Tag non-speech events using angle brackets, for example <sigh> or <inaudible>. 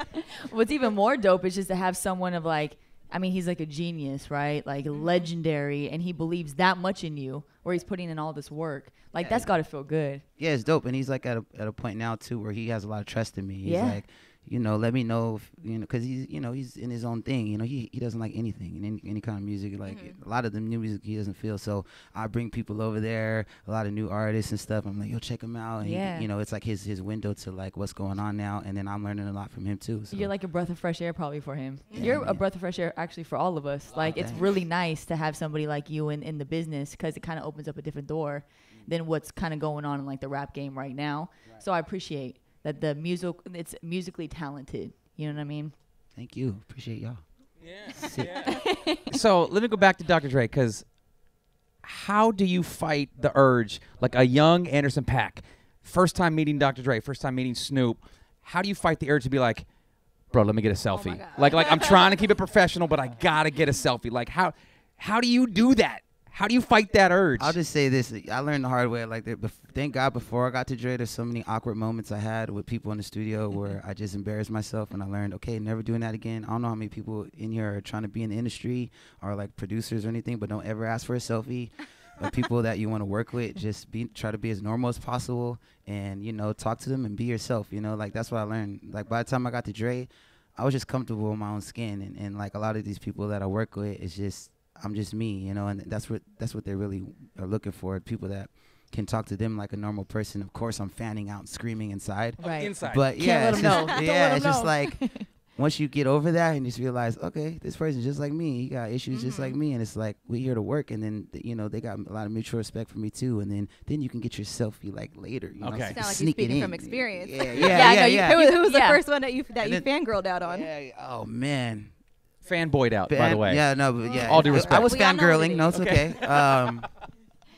What's even more dope is just to have someone of like, I mean, he's like a genius, right? Like Mm-hmm. legendary, and he believes that much in you, where he's putting in all this work. Like that's got to feel good. Yeah, it's dope, and he's like at a at a point now too where he has a lot of trust in me. He's Yeah. like, you know, let me know if you know, because he's you know he's in his own thing. You know, he he doesn't like anything and any, any kind of music. Like Mm-hmm. a lot of the new music he doesn't feel. So I bring people over there, a lot of new artists and stuff. I'm like, yo, check him out. And he- Yeah. you know, it's like his his window to like what's going on now, and then I'm learning a lot from him too. So. You're like a breath of fresh air, probably for him. Yeah, You're a breath of fresh air, actually, for all of us. Like it's thanks. really nice to have somebody like you in in the business because it kind of opens up a different door than what's kind of going on in like the rap game right now. So I appreciate that the music it's musically talented. You know what I mean? Thank you, appreciate y'all. Yeah. <laughs> so let me go back to Dr. Dre because how do you fight the urge, like a young Anderson Paak, first time meeting Dr. Dre, first time meeting Snoop? How do you fight the urge to be like, bro, let me get a selfie? Oh God. like, like I'm trying to keep it <laughs> professional, but I gotta get a selfie. Like, how, how do you do that? How do you fight that urge? I'll just say this: I learned the hard way. Like, thank God, before I got to Dre, there's so many awkward moments I had with people in the studio mm-hmm. where I just embarrassed myself, and I learned, okay, never doing that again. I don't know how many people in here are trying to be in the industry or like producers or anything, but don't ever ask for a selfie. But <laughs> people that you want to work with, just be try to be as normal as possible, and you know, talk to them and be yourself. You know, like that's what I learned. Like by the time I got to Dre, I was just comfortable in my own skin, and, and like a lot of these people that I work with, it's just I'm just me, you know, and that's what that's what they really are looking for. People that can talk to them like a normal person. Of course, I'm fanning out, and screaming inside, Right. Inside. but Can't yeah, let it's 'em just, know. <laughs> Yeah, let 'em it's just like <laughs> once you get over that and just realize, okay, this person's just like me. He got issues just like mm-hmm. me, and it's like we're here to work, and then you know they got a lot of mutual respect for me too, and then then you can get your selfie like later. You know, Okay. s- Sound like you're sneak it speaking from experience. Yeah, yeah, <laughs> Yeah, yeah, I know, yeah. Who, who was yeah. the first one that you that And you fangirled out on? Yeah, oh man. Fanboyed out, by the way. Yeah, no, but yeah. All due I- I was We all know what fangirling. it No, is. it's okay. Um,